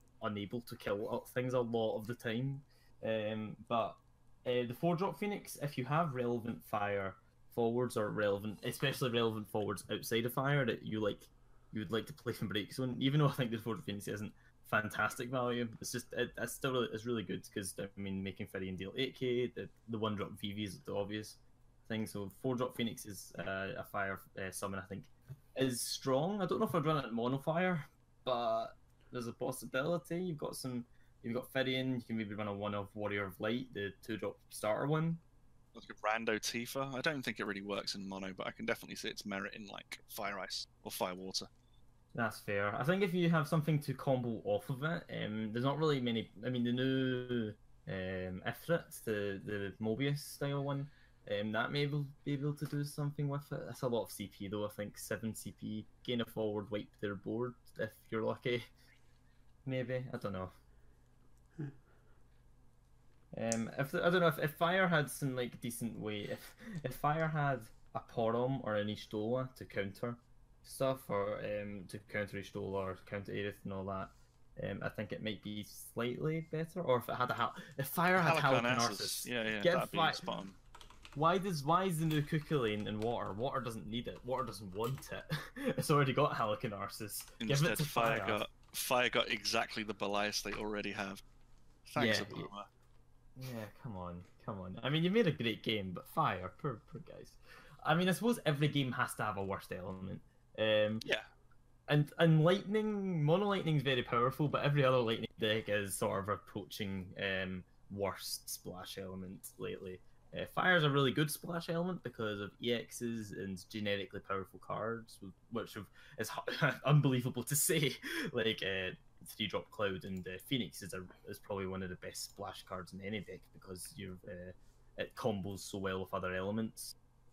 unable to kill things a lot of the time. Um, but uh, the four drop Phoenix, if you have relevant fire forwards or relevant, especially relevant forwards outside of fire that you like, you would like to play from break zone. Even though I think the four drop Phoenix isn't fantastic value, it's just it, it's still really, it's really good because I mean making Firion deal 8k, the the one drop VV is the obvious thing. So four drop Phoenix is uh, a fire uh, summon I think is strong. I don't know if I'd run it mono fire, but there's a possibility. You've got some. You've got Firion. You can maybe run a one of Warrior of Light, the two drop starter one. Like a rando Tifa. I don't think it really works in mono, but I can definitely see its merit in like fire ice or fire water. That's fair. I think if you have something to combo off of it, um, there's not really many. I mean, the new um, Ifrit, the the Mobius style one, um, that may be able to do something with it. That's a lot of CP though. I think seven CP, gain a forward, wipe their board if you're lucky. Maybe I don't know. Um, if the, I don't know if, if Fire had some like decent way, if if Fire had a Porom or an Y'shtola to counter stuff, or um, to counter Y'shtola or counter Aerith and all that, um, I think it might be slightly better. Or if it had a Hal- if Fire had Halicarnassus. Yeah, yeah, Give that'd be fi- spot on. why does why is the new Cuchulainn in water? Water doesn't need it. Water doesn't want it. it's already got Halicarnassus. Give Instead, it to fire Fire. got fire got exactly the Belias they already have. Thanks, Yeah, Obama. Yeah, come on, come on. I mean, you made a great game, but fire, poor, poor guys. I mean, I suppose every game has to have a worst element. Um, Yeah. and and lightning, mono lightning is very powerful, but every other lightning deck is sort of approaching um worst splash element lately. Uh, fire is a really good splash element because of EXs and generically powerful cards, which have, is unbelievable to say. like uh, three drop cloud and uh, Phoenix is a, is probably one of the best splash cards in any deck because you're uh, it combos so well with other elements.